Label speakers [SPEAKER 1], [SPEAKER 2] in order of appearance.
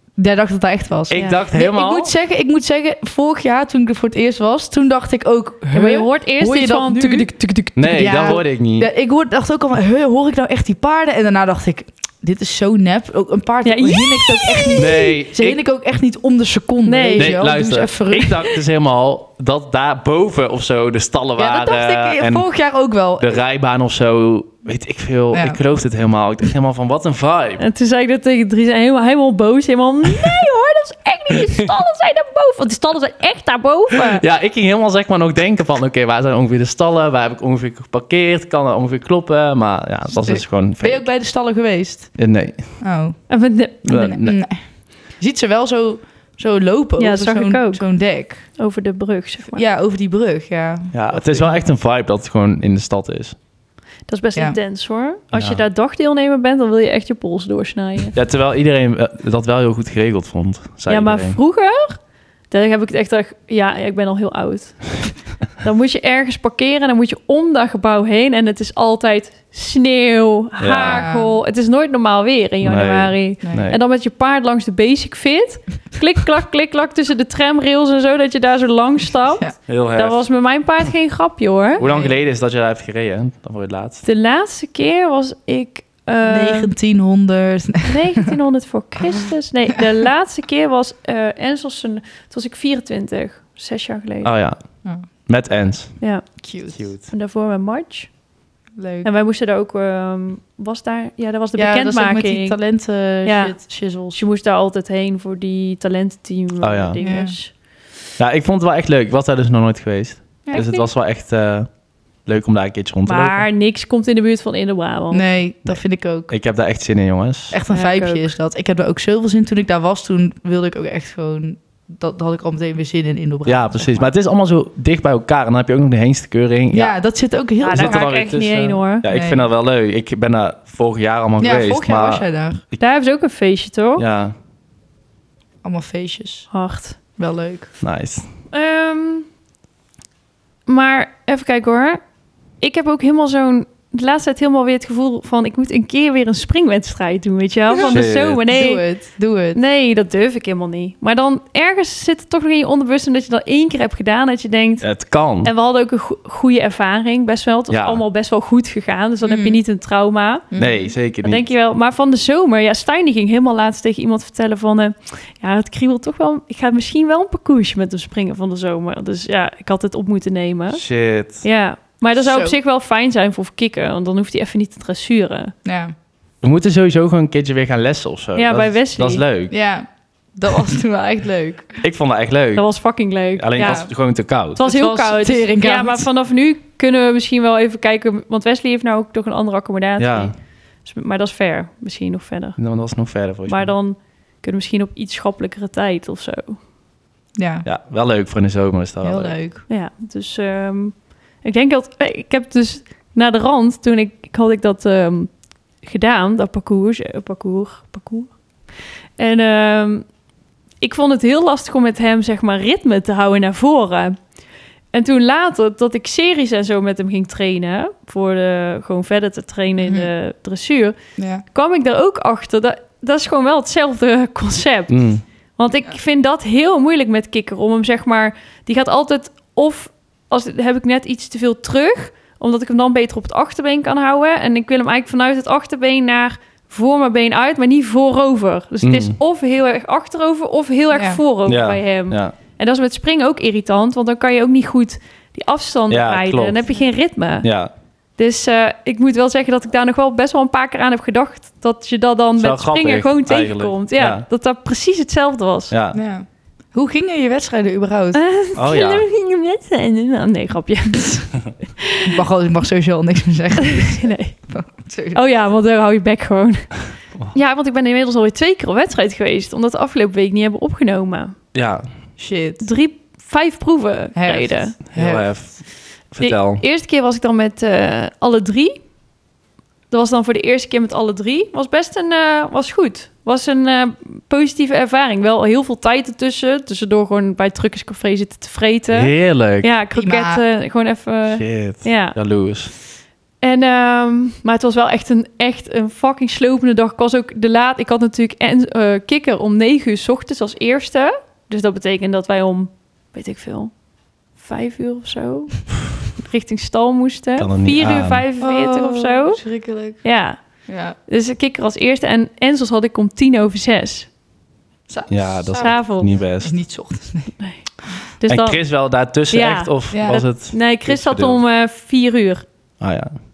[SPEAKER 1] Jij dacht dat dat echt was.
[SPEAKER 2] Ik
[SPEAKER 3] Ja.
[SPEAKER 2] dacht
[SPEAKER 1] Nee,
[SPEAKER 2] helemaal...
[SPEAKER 1] Ik moet, zeggen, ik moet zeggen, vorig jaar toen ik er voor het eerst was, toen dacht ik ook...
[SPEAKER 3] Ja, maar je
[SPEAKER 1] huh?
[SPEAKER 3] hoort eerst
[SPEAKER 1] Hoor je
[SPEAKER 3] iets
[SPEAKER 1] dat
[SPEAKER 3] van...
[SPEAKER 1] nu?
[SPEAKER 3] tuk, tuk, tuk, tuk, tuk.
[SPEAKER 2] nee,
[SPEAKER 1] Ja.
[SPEAKER 2] dat hoorde ik niet.
[SPEAKER 1] Ja, ik hoor, dacht ook al van, huh, hoor ik nou echt die paarden? En daarna dacht ik, dit is zo nep. Ook een paard
[SPEAKER 3] Ja,
[SPEAKER 1] ja, ik het ook echt niet.
[SPEAKER 2] Nee,
[SPEAKER 1] Ze
[SPEAKER 2] ik-
[SPEAKER 1] ik, ik ook echt niet om de seconde.
[SPEAKER 3] Nee.
[SPEAKER 1] weet je
[SPEAKER 2] Nee,
[SPEAKER 1] wel. Doe eens
[SPEAKER 2] luister.
[SPEAKER 1] dus even rustig.
[SPEAKER 2] Ik dacht dus helemaal dat daar boven of zo de stallen
[SPEAKER 1] Ja, dat
[SPEAKER 2] waren.
[SPEAKER 1] dacht ik eh,
[SPEAKER 2] en
[SPEAKER 1] vorig jaar ook wel.
[SPEAKER 2] de rijbaan of zo. Weet ik veel.
[SPEAKER 1] Ja.
[SPEAKER 2] Ik geloof het helemaal. Ik dacht helemaal van wat een vibe.
[SPEAKER 3] En toen zei ik dat tegen Dries, en helemaal, helemaal boos. Helemaal, nee hoor, dat is echt niet. Die stallen zijn daarboven. Want die stallen zijn echt daarboven.
[SPEAKER 2] Ja, ik ging helemaal zeg maar nog denken van... Oké, waar zijn ongeveer de stallen? Waar heb ik ongeveer geparkeerd? Kan dat ongeveer kloppen? Maar ja, dat was dus gewoon...
[SPEAKER 1] Ben je ook bij de stallen geweest?
[SPEAKER 2] Eh, Nee.
[SPEAKER 1] Oh.
[SPEAKER 3] En we- de-
[SPEAKER 2] Nee,
[SPEAKER 1] nee.
[SPEAKER 2] nee.
[SPEAKER 1] Je ziet ze wel zo, zo lopen
[SPEAKER 3] Ja,
[SPEAKER 1] over
[SPEAKER 3] zag
[SPEAKER 1] zo'n,
[SPEAKER 3] ik ook.
[SPEAKER 1] zo'n dek.
[SPEAKER 3] Over de brug, zeg maar.
[SPEAKER 1] Ja, over die brug, ja.
[SPEAKER 2] Ja, het is wel echt een vibe dat het gewoon in de stad is.
[SPEAKER 3] Dat is best
[SPEAKER 1] Ja.
[SPEAKER 3] intens hoor. Als je
[SPEAKER 2] Ja.
[SPEAKER 3] daar dagdeelnemer bent, dan wil je echt je pols doorsnijden.
[SPEAKER 2] Nou. Ja, terwijl iedereen eh, dat wel heel goed geregeld vond. Zei
[SPEAKER 3] ja, maar
[SPEAKER 2] iedereen.
[SPEAKER 3] vroeger, daar heb ik het echt echt... Ja, ik ben al heel oud. dan moet je ergens parkeren en dan moet je om dat gebouw heen. En het is altijd sneeuw, hagel. Het is nooit normaal weer in
[SPEAKER 2] Nee.
[SPEAKER 3] januari.
[SPEAKER 1] Nee.
[SPEAKER 2] Nee.
[SPEAKER 3] En dan met je paard langs de basic fit. Klik, klak, klik, klak tussen de tramrails en zo, dat je daar zo langs stapt.
[SPEAKER 1] Ja.
[SPEAKER 2] Heel
[SPEAKER 3] Dat
[SPEAKER 2] heftig.
[SPEAKER 3] was met mijn paard geen grapje hoor.
[SPEAKER 2] Hoe lang geleden is dat je daar hebt gereden? Dan voor het laatst.
[SPEAKER 3] De laatste keer was ik... eh,
[SPEAKER 1] 1900.
[SPEAKER 3] 1900 voor Christus. Nee, de laatste keer was eh Enselsen. Toen was ik 24, zes jaar geleden.
[SPEAKER 2] Oh ja.
[SPEAKER 1] Ja.
[SPEAKER 2] Met Ens.
[SPEAKER 3] Ja,
[SPEAKER 1] Cute.
[SPEAKER 3] en daarvoor met March.
[SPEAKER 1] Leuk.
[SPEAKER 3] En wij moesten daar ook. ehm, was daar? Ja, dat was de
[SPEAKER 1] ja, dat is ook met die
[SPEAKER 3] bekendmaking.
[SPEAKER 1] talenten
[SPEAKER 3] Ja.
[SPEAKER 1] shit, shizzles.
[SPEAKER 3] dus je moest daar altijd heen voor die talententeam oh,
[SPEAKER 2] Ah, ja.
[SPEAKER 3] ja. dinges.
[SPEAKER 2] Ja, ik vond het wel echt leuk. Ik was daar dus nog nooit geweest. dus het
[SPEAKER 3] niet.
[SPEAKER 2] was wel echt eh, leuk om daar een keertje rond te lopen.
[SPEAKER 3] Maar niks komt in de buurt van in de Brabant.
[SPEAKER 1] Nee, dat vind ik ook.
[SPEAKER 2] Ik heb daar echt zin in, jongens.
[SPEAKER 1] Echt een
[SPEAKER 3] Ja, ik
[SPEAKER 1] vijpje
[SPEAKER 3] ook.
[SPEAKER 1] is dat. Ik heb er ook zoveel zin toen ik daar was. Toen wilde ik ook echt gewoon... Dat, dat had ik al meteen weer zin in in Brabant.
[SPEAKER 2] Ja, precies. Maar het is allemaal zo dicht bij elkaar. En dan heb je ook nog de heensterkeuring.
[SPEAKER 1] ja.
[SPEAKER 2] Ja,
[SPEAKER 1] dat zit ook heel...
[SPEAKER 3] Ja,
[SPEAKER 2] zit
[SPEAKER 3] daar
[SPEAKER 2] er dan
[SPEAKER 3] ga ik
[SPEAKER 2] weer
[SPEAKER 3] echt niet
[SPEAKER 2] tussen.
[SPEAKER 3] heen hoor.
[SPEAKER 2] ja ik
[SPEAKER 1] Nee.
[SPEAKER 2] vind dat wel leuk. Ik ben daar vorig jaar allemaal
[SPEAKER 1] ja,
[SPEAKER 2] geweest.
[SPEAKER 1] vorig jaar
[SPEAKER 2] maar,
[SPEAKER 1] was jij daar.
[SPEAKER 3] Daar hebben ze ook een feestje toch?
[SPEAKER 2] Ja,
[SPEAKER 1] Allemaal feestjes.
[SPEAKER 3] Hard.
[SPEAKER 1] Wel leuk.
[SPEAKER 2] nice.
[SPEAKER 3] Ehm, maar even kijken hoor. Ik heb ook helemaal zo'n... De laatste tijd helemaal weer het gevoel van... ik moet een keer weer een springwedstrijd doen, weet je wel? Van de
[SPEAKER 2] Shit.
[SPEAKER 3] zomer.
[SPEAKER 1] Doe
[SPEAKER 3] Nee,
[SPEAKER 1] het. Doe het.
[SPEAKER 3] nee, dat durf ik helemaal niet. Maar dan ergens zit het toch nog in je onderbewustzijn... dat je dat één keer hebt gedaan, dat je denkt...
[SPEAKER 2] Het kan.
[SPEAKER 3] En we hadden ook een go- goede ervaring, best wel. Het was
[SPEAKER 2] Ja.
[SPEAKER 3] allemaal best wel goed gegaan. Dus dan heb je
[SPEAKER 1] Mm.
[SPEAKER 3] niet een trauma.
[SPEAKER 2] Nee, zeker
[SPEAKER 3] Dan
[SPEAKER 2] niet.
[SPEAKER 3] denk je wel, maar van de zomer, ja, Stijn die ging helemaal laatst tegen iemand vertellen van, eh, ja, het kriebelt toch wel, ik ga misschien wel een parcoursje met hem springen van de zomer. Dus ja, ik had het op moeten nemen.
[SPEAKER 2] Shit.
[SPEAKER 3] Ja, maar dat zou
[SPEAKER 1] Zo.
[SPEAKER 3] op zich wel fijn zijn voor kikken, want dan hoeft hij even niet te dressuren.
[SPEAKER 1] Ja.
[SPEAKER 2] We moeten sowieso gewoon een keertje weer gaan lessen of zo.
[SPEAKER 3] Ja,
[SPEAKER 2] Dat
[SPEAKER 3] bij
[SPEAKER 2] is-
[SPEAKER 3] Wesley.
[SPEAKER 2] Dat is leuk.
[SPEAKER 1] ja, dat was toen wel echt leuk.
[SPEAKER 2] Ik vond dat echt leuk.
[SPEAKER 3] Dat was fucking leuk.
[SPEAKER 2] Alleen
[SPEAKER 3] ja.
[SPEAKER 2] was het gewoon te koud.
[SPEAKER 3] het was
[SPEAKER 1] Het
[SPEAKER 3] heel
[SPEAKER 1] was
[SPEAKER 3] koud.
[SPEAKER 1] tering
[SPEAKER 3] Ja,
[SPEAKER 1] koud.
[SPEAKER 3] maar vanaf nu kunnen we misschien wel even kijken, want Wesley heeft nou ook toch een andere accommodatie.
[SPEAKER 2] Ja,
[SPEAKER 3] Dus- maar dat is ver, misschien nog verder.
[SPEAKER 2] dan was het nog verder volgens
[SPEAKER 3] Maar
[SPEAKER 2] mij.
[SPEAKER 3] dan kunnen we misschien op iets schappelijkere tijd of zo.
[SPEAKER 1] Ja,
[SPEAKER 2] Ja, wel leuk voor in de zomer is dat wel
[SPEAKER 1] heel
[SPEAKER 2] leuk.
[SPEAKER 1] leuk.
[SPEAKER 3] Ja, dus ehm, ik denk dat... Ik heb dus naar de rand, toen ik... ik had ik dat ehm, gedaan, dat parcours. eh, parcours, parcours. En ehm, ik vond het heel lastig om met hem, zeg maar, ritme te houden naar voren. En toen later, dat ik series en zo met hem ging trainen... voor de, gewoon verder te trainen in de dressuur...
[SPEAKER 1] Ja.
[SPEAKER 3] kwam ik er ook achter dat... Dat is gewoon wel hetzelfde concept.
[SPEAKER 2] Mm.
[SPEAKER 3] Want ik vind dat heel moeilijk met kikker. Om hem zeg maar... Die gaat altijd of... Als, heb ik net iets te veel terug. Omdat ik hem dan beter op het achterbeen kan houden. En ik wil hem eigenlijk vanuit het achterbeen naar voor mijn been uit. Maar niet voorover. Dus het is
[SPEAKER 2] Mm.
[SPEAKER 3] of heel erg achterover of heel erg
[SPEAKER 1] Ja.
[SPEAKER 3] voorover
[SPEAKER 2] Ja,
[SPEAKER 3] bij hem.
[SPEAKER 2] Ja.
[SPEAKER 3] En dat is met springen ook irritant. Want dan kan je ook niet goed die afstand
[SPEAKER 2] Ja,
[SPEAKER 3] rijden.
[SPEAKER 2] klopt.
[SPEAKER 3] Dan heb je geen ritme.
[SPEAKER 2] ja,
[SPEAKER 3] Dus eh, ik moet wel zeggen dat ik daar nog wel best wel een paar keer aan heb gedacht. Dat je dat dan
[SPEAKER 2] Is wel
[SPEAKER 3] met springen
[SPEAKER 2] grappig,
[SPEAKER 3] gewoon
[SPEAKER 2] eigenlijk.
[SPEAKER 3] tegenkomt. Ja,
[SPEAKER 2] Ja.
[SPEAKER 3] Dat dat precies hetzelfde was.
[SPEAKER 2] ja.
[SPEAKER 1] Ja. Hoe gingen je wedstrijden überhaupt?
[SPEAKER 3] Eh,
[SPEAKER 2] Oh ja.
[SPEAKER 3] Nou, Nee, grapje.
[SPEAKER 1] Ik mag, al- ik mag sowieso al niks meer zeggen.
[SPEAKER 3] nee.
[SPEAKER 1] Sorry.
[SPEAKER 3] Oh ja, want dan hou je bek gewoon.
[SPEAKER 2] Oh.
[SPEAKER 3] Ja, want ik ben inmiddels alweer twee keer op wedstrijd geweest. Omdat we de afgelopen week niet hebben opgenomen.
[SPEAKER 2] Ja,
[SPEAKER 1] Shit.
[SPEAKER 3] Drie, vijf proeven
[SPEAKER 1] Heft.
[SPEAKER 3] reden.
[SPEAKER 2] heel
[SPEAKER 1] Heft.
[SPEAKER 2] even. Vertel.
[SPEAKER 3] De eerste keer was ik dan met eh, alle drie. Dat was dan voor de eerste keer met alle drie. Was best een... eh, was goed. Was een eh, positieve ervaring. Wel heel veel tijd ertussen. Tussendoor gewoon bij het Truckerscafé zitten te vreten.
[SPEAKER 2] Heerlijk.
[SPEAKER 3] eh, Ja, kroketten. Gewoon even...
[SPEAKER 2] Shit.
[SPEAKER 3] Ja.
[SPEAKER 2] Jaloers.
[SPEAKER 3] En, ehm, maar het was wel echt een, echt een fucking slopende dag. Ik was ook de laat. Ik had natuurlijk en, eh, kikker om 9 uur 's ochtends als eerste. Dus dat betekent dat wij om, weet ik veel, 5 uur of zo richting stal moesten.
[SPEAKER 2] Kan er niet
[SPEAKER 3] 4 uur
[SPEAKER 2] aan.
[SPEAKER 3] 45 of zo.
[SPEAKER 1] Schrikkelijk.
[SPEAKER 3] Ja,
[SPEAKER 1] Oh, Ja.
[SPEAKER 3] dus de kikker als eerste. En Enzels had ik om 10 over 6.
[SPEAKER 1] Sa-
[SPEAKER 2] Ja, dat is-
[SPEAKER 1] sa-
[SPEAKER 3] S'avonds.
[SPEAKER 2] Niet
[SPEAKER 1] is
[SPEAKER 2] best.
[SPEAKER 1] niet 's ochtends. Nee.
[SPEAKER 3] Dus
[SPEAKER 2] en
[SPEAKER 3] dan,
[SPEAKER 2] Chris wel daartussen
[SPEAKER 3] Ja.
[SPEAKER 2] echt? Of
[SPEAKER 1] Ja.
[SPEAKER 2] was het...
[SPEAKER 3] nee, Chris
[SPEAKER 2] Chris
[SPEAKER 3] zat
[SPEAKER 2] verdeeld.
[SPEAKER 3] om eh 4 uur.
[SPEAKER 2] Ah ja.